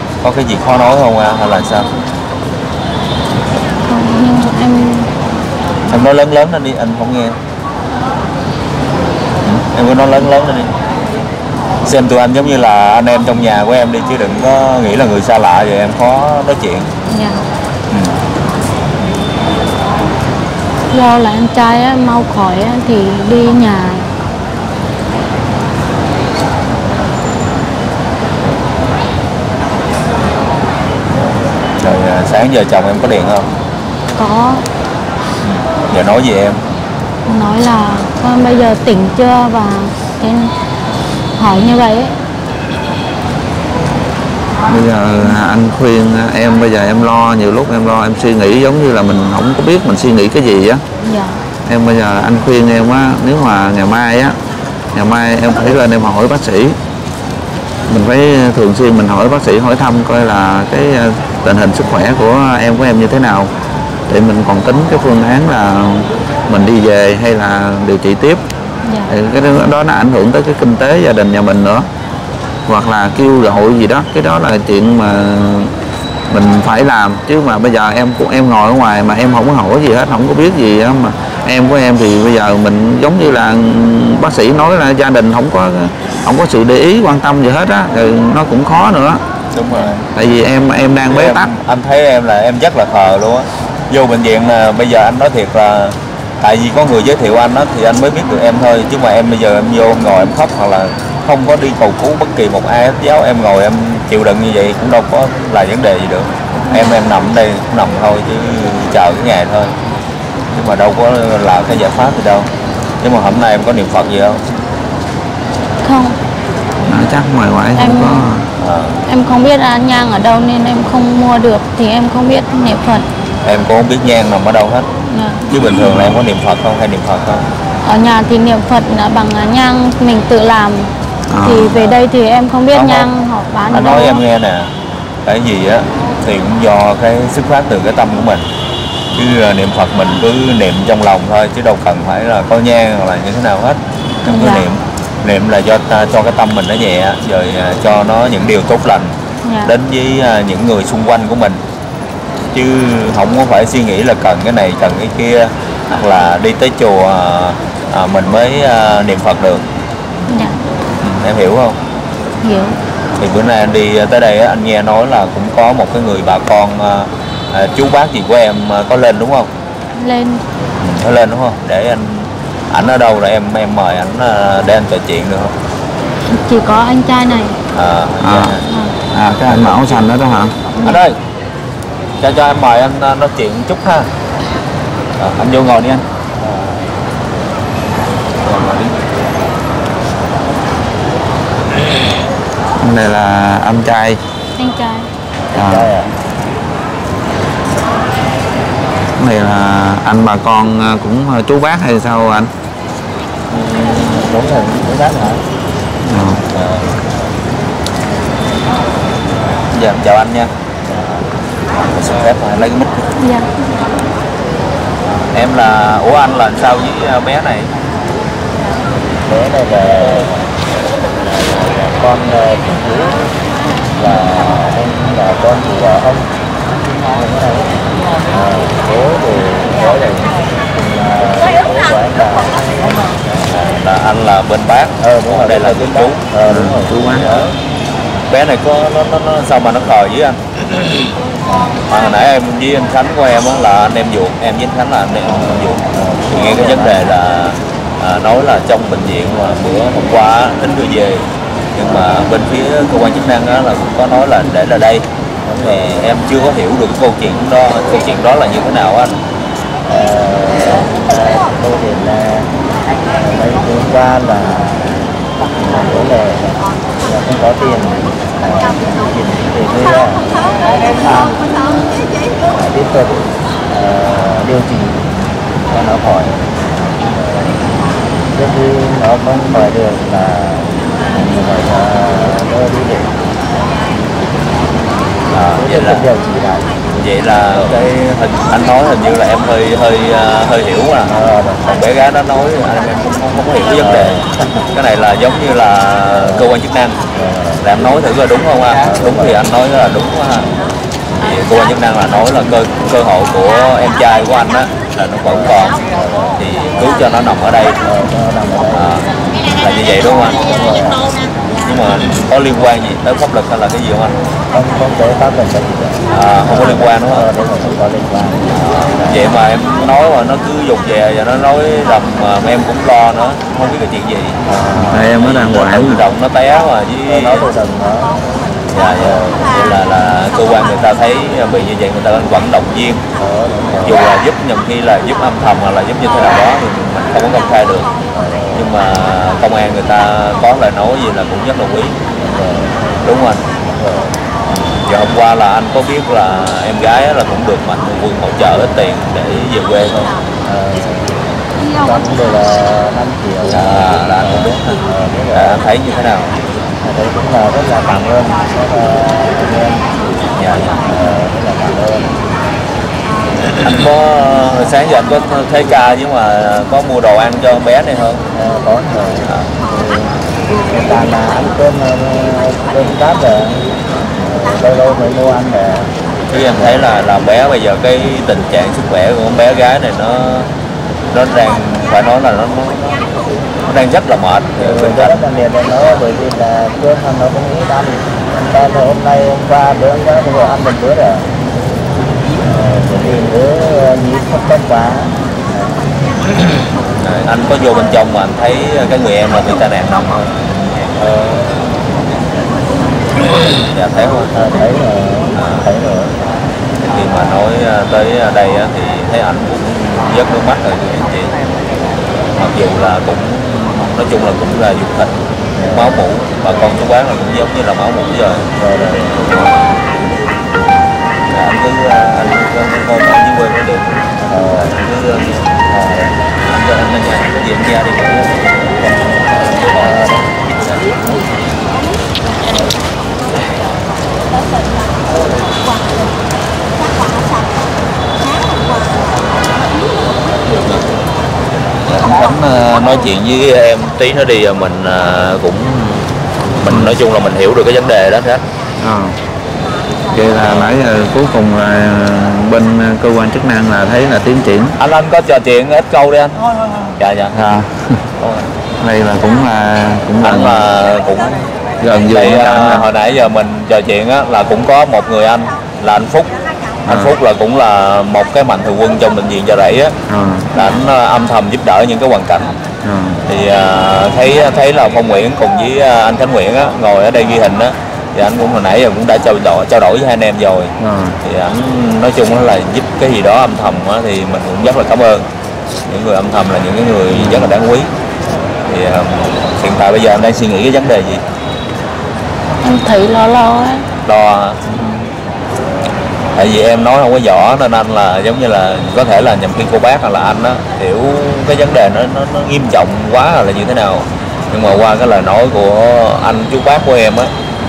Có cái gì khó nói không à hay là sao em nói lớn lớn lên đi anh không nghe. Ừ, em cứ nói lớn lớn lên đi. Xem tụi anh giống như là anh em trong nhà của em đi chứ đừng có nghĩ là người xa lạ vậy em khó nói chuyện. Dạ. Ừ. lo là em trai á mau khỏi á thì đi nhà. Rồi à, sáng giờ chồng em có điện không? Có giờ nói gì em? Nói là con bây giờ tỉnh chưa? Và thế hỏi như vậy ấy. bây giờ anh khuyên em bây giờ em lo nhiều lúc em lo em suy nghĩ giống như là mình không có biết mình suy nghĩ cái gì á. Dạ. Em bây giờ anh khuyên em á nếu mà ngày mai á ngày mai em phải lên em hỏi bác sĩ. Mình phải thường xuyên mình hỏi bác sĩ hỏi thăm coi là cái ờ, tình hình sức khỏe của em của em như thế nào để mình còn tính cái phương án là mình đi về hay là điều trị tiếp. Dạ. Thì cái đó- đó nó ảnh hưởng tới cái kinh tế gia đình nhà mình nữa. Hoặc là kêu gọi gì đó cái đó là chuyện mà mình phải làm. Chứ mà bây giờ em của em ngồi ở ngoài mà em không có hỏi gì hết không có biết gì á mà em của em thì bây giờ mình giống như là bác sĩ nói là gia đình không có không có sự để ý quan tâm gì hết á thì nó cũng khó nữa. Đúng rồi. Tại vì em em đang bế em, tắc. anh thấy em là em rất là khờ luôn á vô bệnh viện là bây giờ anh nói thiệt là tại vì có người giới thiệu anh á thì anh mới biết được em thôi. Chứ mà em bây giờ em vô em ngồi em khóc hoặc là không có đi cầu cứu bất kỳ một ai hết giáo em ngồi em chịu đựng như vậy cũng đâu có là vấn đề gì được. Em em nằm đây cũng nằm thôi chứ chờ cái ngày thôi. Chứ mà đâu có là cái giải pháp gì đâu. Nhưng mà hôm nay em có niệm phật gì không? Không. À, chắc ngoài ngoại không Em- có. À, em không biết là nhang ở đâu nên em không mua được thì em không biết niệm phật em cũng không biết nhang nằm ở đâu hết dạ. chứ bình thường là em có niệm phật không hay niệm phật không ở nhà thì niệm phật là bằng nhang mình tự làm À. thì về đây thì em không biết Không, nhang họ bán ở anh đâu nói em nghe nè cái gì á thì cũng do cái xuất phát từ cái tâm của mình chứ à, niệm phật mình cứ niệm trong lòng thôi chứ đâu cần phải là có nhang hoặc là như thế nào hết em cứ Dạ. niệm niệm là do ta, cho cái tâm mình nó nhẹ rồi à, cho nó những điều tốt lành dạ. đến với à, những người xung quanh của mình chứ không có phải suy nghĩ là cần cái này cần cái kia hoặc là đi tới chùa à, à, mình mới à, niệm phật được. Dạ. ừ, em hiểu không? Hiểu. Thì bữa nay anh đi tới đây anh nghe nói là cũng có một cái người bà con à, à, chú bác gì của em à, có lên đúng không? Lên. Ừ, có lên đúng không? Để anh ảnh ở đâu rồi em em mời ảnh để anh trò chuyện được không? Chỉ có anh trai này. À, À. à, à cái anh mà áo xanh đó đó hả? Anh ơi cho cho em mời anh à, nói chuyện chút ha. À, anh vô ngồi đi anh. Này là anh trai. Anh trai. À, cái này là anh bà con à, cũng à, chú bác hay sao anh? Đúng rồi đúng đó hả? À. à. giờ em chào anh nha xin phép lấy cái mic dạ. Em là ủa anh là sao với ờ, bé này? Bé này là, là con ờ, chủ là em là con của ông à, bố thì bố này là của anh là là anh là bên bác. Ờ đúng rồi đây là bên chú. Ờ đúng rồi. Chú bác. bé này có nó nó, nó sao mà nó khờ với anh mà hồi nãy em với anh Khánh của em á là anh em ruột em với anh Khánh là anh em ruột thì nghe cái vấn đề là à, nói là trong bệnh viện mà bữa hôm qua tính đưa về. Nhưng mà bên phía cơ quan chức năng á là cũng có nói là để là đây. Thì em chưa có hiểu được câu chuyện đó câu chuyện đó là như thế nào anh. À, tôi thì là mấy hôm qua là à, vấn đề là không có tiền để thuê à, tiếp tục à, điều trị cho nó khỏi trước khi nó không khỏi được là mình phải uh, đưa đi để à, tiếp tục điều trị lại vậy là cái hình anh nói hình như là em hơi hơi ờ, hơi hiểu mà. Còn bé gái nó nói anh em không, không, không có hiểu cái vấn đề. Cái này là giống như là cơ quan chức năng. Là em nói thử coi đúng không anh đúng thì anh nói là đúng quá ha. Thì cơ quan chức năng là nói là cơ cơ hội của em trai của anh á là nó vẫn còn. Thì cứu cho nó nằm ở đây. À, là như vậy đúng không anh? Nhưng mà có liên quan gì tới pháp luật hay là cái gì không anh? Không không có pháp luật à, không có liên quan đúng không? Ờ, không có liên quan. Vậy mà em nói mà nó cứ dục về và nó nói rầm mà em cũng lo nữa không biết cái chuyện gì. Đây, em đàng hoàng tự động nó té mà Ờ, với nó tự động nó dạ dạ. Vậy là là cơ quan người ta thấy bị như vậy người ta vẫn động viên. Ở dù là giúp nhầm khi là giúp âm thầm hoặc là giúp như thế nào đó thì mình không có công khai được. Nhưng mà công an người ta có lời nói gì là cũng rất là quý. Đúng không anh giờ hôm qua là anh có biết là em gái là cũng được mạnh thường quân hỗ trợ ít tiền để về quê không Con cũng đều là 5 triệu à, là anh cũng biết Ờ, à, anh thấy như thế nào đấy cũng là rất là cảm ơn các ờ, anh em dạ dạ Ờ, rất là cảm ơn anh có hồi sáng giờ anh có thấy ca nhưng mà có mua đồ ăn cho bé này không Ờ, có rồi à, hiện tại là ăn cơm ờ, cơm cáp rồi Ờ, lâu lâu mới mua ăn để chứ em thấy là là bé bây giờ cái tình trạng sức khỏe của bé gái này nó nó đang phải nói là nó nó, nó đang rất là mệt. Bên rất cạnh là liệt để nó bởi vì là cơm mà nó cũng ít ăn ta là hôm nay hôm qua bữa hôm qua không có ăn một bữa rồi. Ờ, bởi vì bữa nhịp không tốt quá. Anh có vô bên trong mà anh thấy cái người em là bị tai nạn nằm không? Ờ, dạ thấy không? Ờ, thấy thấy rồi. Khi mà nói à, tới đây á, thì thấy anh cũng rất nước mắt rồi anh chị mặc dù là cũng nói chung là cũng là dục thịt máu mủ bà con chú quán là cũng giống như là máu mủ rồi rồi rồi. Dạ, anh cứ anh cứ coi con dưới quê mới được. Ờ, anh cứ anh cho anh lên nhà cái gì anh ra đi anh Khánh ờ, nói chuyện với em tí nữa đi rồi mình ờ, cũng mình nói chung là mình hiểu được cái vấn đề đó Khánh. Ờ. vậy là nãy giờ cuối cùng là bên cơ quan chức năng là thấy là tiến triển. Anh anh có trò chuyện ít câu đi anh. Dạ dạ. À, đây là cũng là cũng anh gần là cũng gần Thì, với à, hồi nãy giờ mình trò chuyện á là cũng có một người anh là anh Phúc. Anh À. Phúc là cũng là một cái mạnh thường quân trong bệnh viện chợ rẫy á. Ờ, là anh à, âm thầm giúp đỡ những cái hoàn cảnh. Ờ, thì à, thấy thấy là Phong Nguyễn cùng với à, anh Khánh Nguyễn á ngồi ở đây ghi hình á thì anh cũng hồi nãy giờ cũng đã trao đổi trao đổi với hai anh em rồi. Ờ. thì anh nói chung là giúp cái gì đó âm thầm á thì mình cũng rất là cảm ơn. Những người âm thầm là những cái người rất là đáng quý. Thì à, hiện tại bây giờ anh đang suy nghĩ cái vấn đề gì em thấy lo lo á lo à? tại vì em nói không có rõ nên anh là giống như là có thể là nhầm khi cô bác hoặc là anh á. Hiểu cái vấn đề nó, nó nó nghiêm trọng quá là như thế nào. Nhưng mà qua cái lời nói của anh chú bác của em á